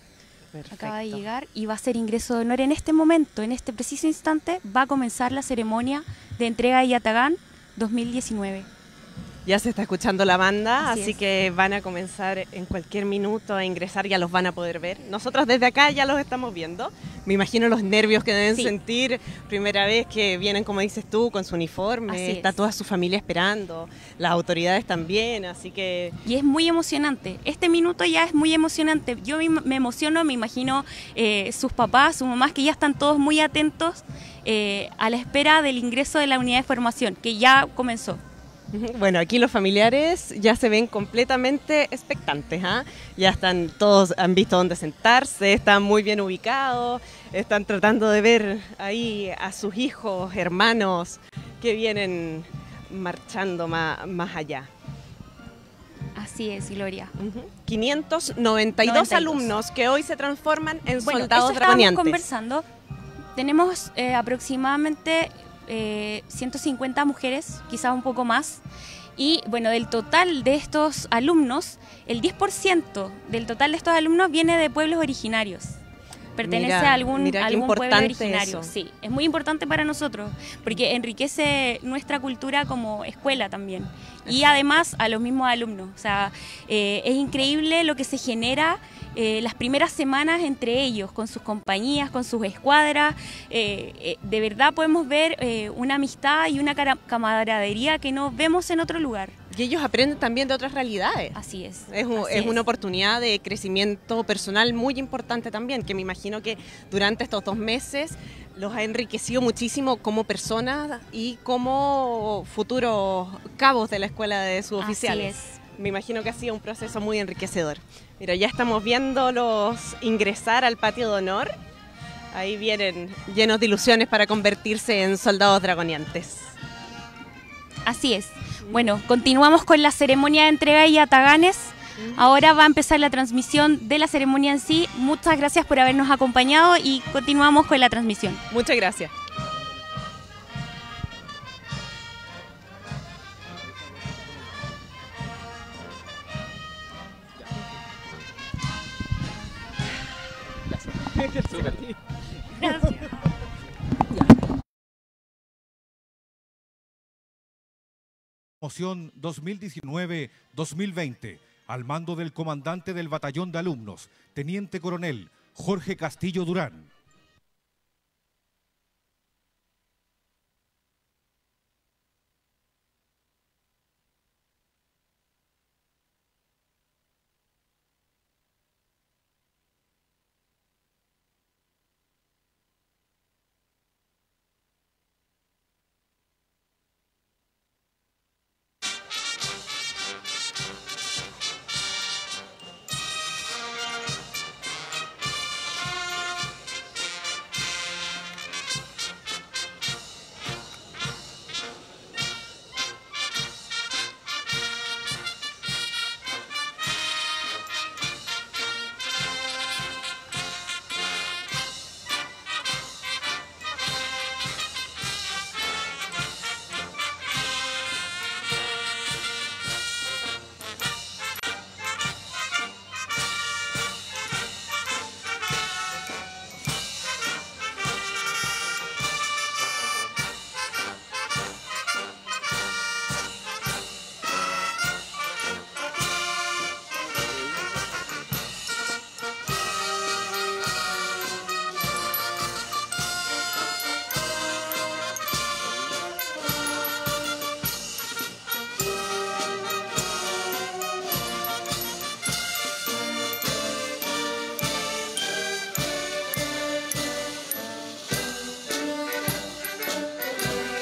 Acaba de llegar y va a ser ingreso de honor en este momento, en este preciso instante, va a comenzar la ceremonia de entrega de Yatagán 2019. Ya se está escuchando la banda, así, que van a comenzar en cualquier minuto a ingresar, ya los van a poder ver. Nosotros desde acá ya los estamos viendo. Me imagino los nervios que deben sentir primera vez que vienen, como dices tú, con su uniforme. está toda su familia esperando, las autoridades también, así que... Y es muy emocionante. Este minuto ya es muy emocionante. Yo me emociono, me imagino eh, sus papás, sus mamás, que ya están todos muy atentos eh, a la espera del ingreso de la unidad de formación, que ya comenzó. Bueno, aquí los familiares ya se ven completamente expectantes, ¿ah? Ya están todos, han visto dónde sentarse, están muy bien ubicados, están tratando de ver ahí a sus hijos, hermanos que vienen marchando más, allá. Así es, Gloria. 592 alumnos que hoy se transforman en bueno, soldados eso conversando. Tenemos eh, aproximadamente 150 eh, mujeres, quizás un poco más. Y bueno, del total de estos alumnos, el 10% del total de estos alumnos viene de pueblos originarios. Pertenece a algún, algún pueblo originario. Sí, es muy importante para nosotros, porque enriquece nuestra cultura como escuela también. Y además a los mismos alumnos. O sea, eh, es increíble lo que se genera eh, las primeras semanas entre ellos, con sus compañías, con sus escuadras. Eh, eh, de verdad podemos ver una amistad y una camaradería que no vemos en otro lugar. Y ellos aprenden también de otras realidades. Así es. Es, es, una oportunidad de crecimiento personal muy importante también, que me imagino que durante estos dos meses los ha enriquecido muchísimo como personas y como futuros cabos de la escuela de suboficiales. Así es me imagino que ha sido un proceso muy enriquecedor. Mira, ya estamos viéndolos ingresar al patio de honor. Ahí vienen llenos de ilusiones para convertirse en soldados dragoniantes. Así es. Bueno, continuamos con la ceremonia de entrega y ataganes. Ahora va a empezar la transmisión de la ceremonia en sí. Muchas gracias por habernos acompañado y continuamos con la transmisión. Muchas gracias. Moción 2019-2020 al mando del comandante del batallón de alumnos, teniente coronel Jorge Castillo Durán.